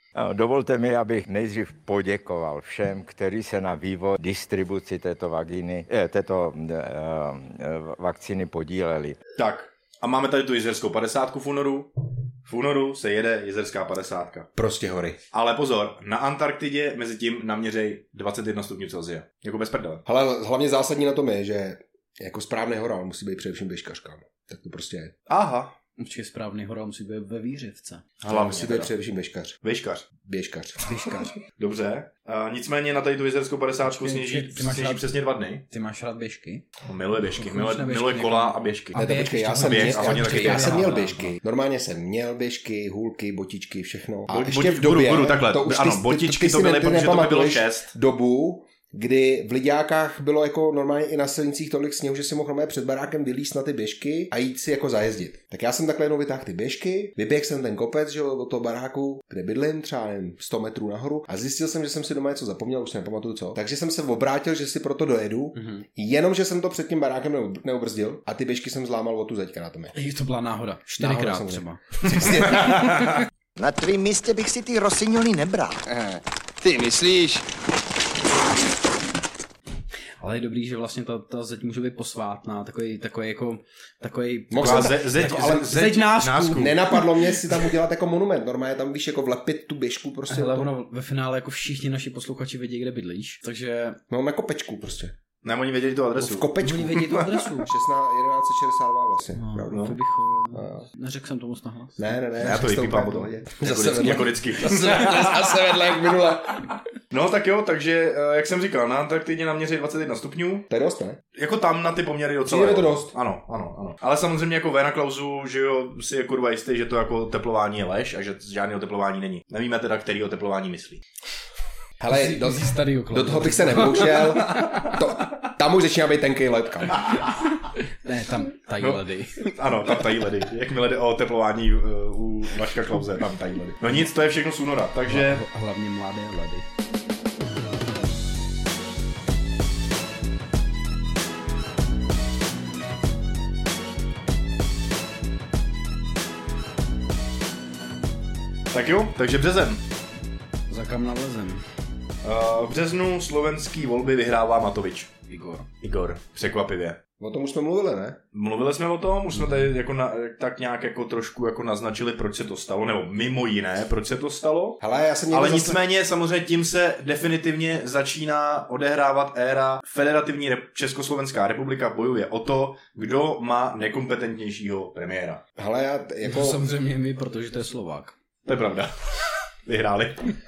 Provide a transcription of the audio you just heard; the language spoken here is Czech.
Dovolte mi, abych nejdřív poděkoval všem, kteří se na vývoj distribuci této, vagíny, eh, této eh, eh, vakcíny podíleli. Tak, a máme tady tu jezerskou padesátku v únoru. V únoru se jede jezerská padesátka. Prostě hory. Ale pozor, na Antarktidě mezi tím naměřej 21 stupňů Celsia. Jako bez prdele. Ale hlavně zásadní na tom je, že jako správný horál musí být především běžkařka. no. Tak to prostě je. Aha, Určitě správný hora musí být ve výřivce. hlavně Musí být teda. především běžkař. Vejškař. Běžkař. Běžkař. Dobře. A nicméně na tady tu jezerskou padesátku Ty- sněží, ty- ty máš sněží rád- přesně dva dny. Ty máš rád běžky? On miluje běžky, Chodíš miluje, na běžky miluje někam? kola a běžky. A Ne, to běh počkej, ještě já na jsem, běh, měl, a oni já, taky počkej, já běhají. jsem měl Aha. běžky. Normálně jsem měl běžky, hůlky, botičky, všechno. A Bo- ještě boti- v době, budu, budu takhle, to už ano, ty, botičky ty, ty to si ne- byly, ty protože to by bylo nepamatuješ šest. dobu, kdy v Lidiákách bylo jako normálně i na silnicích tolik sněhu, že si mohl normálně před barákem vylíst na ty běžky a jít si jako zajezdit. Tak já jsem takhle jednou vytáhl ty běžky, vyběhl jsem ten kopec, že jo, do toho baráku, kde bydlím, třeba nevím, 100 metrů nahoru a zjistil jsem, že jsem si doma něco zapomněl, už si nepamatuju co. Takže jsem se obrátil, že si proto dojedu, Mhm. jenom že jsem to před tím barákem neub- neubrzdil a ty běžky jsem zlámal o tu zeďka na tom je. Ej, to byla náhoda. Náhoda Čtyřikrát samozřejmě. třeba. Na tvém místě bych si ty rosignoli nebral. Ty myslíš? Ale je dobrý, že vlastně ta, ta zeď může být posvátná, takový, takový jako, takový... Mohl Taková jsem- ze- zeď- jako, ale ze- zeď zeď nářků. nářků. Nenapadlo mě si tam udělat jako monument, normálně tam víš, jako vlepit tu běžku prostě. Ale do toho. ono ve finále jako všichni naši posluchači vědí, kde bydlíš, takže No, na kopečku prostě. Ne, oni věděli tu No, V adresu. kopečku. oni vědí tu adresu. 16, 1162 vlastně. No, pravda. to bych... No. Neřekl jsem to moc nahlas. Ne, ne, ne. Já to jste vypípám úplně v potom. pohodě. Jako Zase vždycky, vedle. jako vždycky. Zase vedle jak minule. No tak jo, takže eh, jak jsem říkal, na Antarktidě naměří 21 stupňů, To je dost, ne? jako tam na ty poměry docela. Přijde mi to jo. dost. Ano, ano, ano. Ale samozřejmě jako Vena Klausu, že jo, si je kurva jistý, že to jako teplování je lež a že žádný oteplování není. Nevíme teda, který oteplování myslí. Hele, do, starý do toho bych se neboušel. To, tam už začíná být tenkej led, kam. Ne, tam, tady No. ledy. Ano, tam tají ledy. Jakmile jde o oteplování eh, u Vaška Klauze, tam tají ledy. No nic, to je všechno z února, takže... Hlavně mladé ledy. Tak jo, takže březen. No. Za kam nalezem? Eh, V březnu slovenský volby vyhrává Matovič. Igor. Igor, překvapivě. O tom už jsme mluvili, ne? Mluvili jsme o tom, už jsme tady jako na, tak nějak jako trošku jako naznačili, proč se to stalo, nebo mimo jiné, proč se to stalo. Hele, já jsem někde Ale zase- nicméně samozřejmě tím se definitivně začíná odehrávat éra Federativní rep- Československá republika bojuje o to, kdo má nekompetentnějšího premiéra. Hele, já, t- Jako... To jako, samozřejmě my, protože to je Slovák. To je pravda. Vyhráli.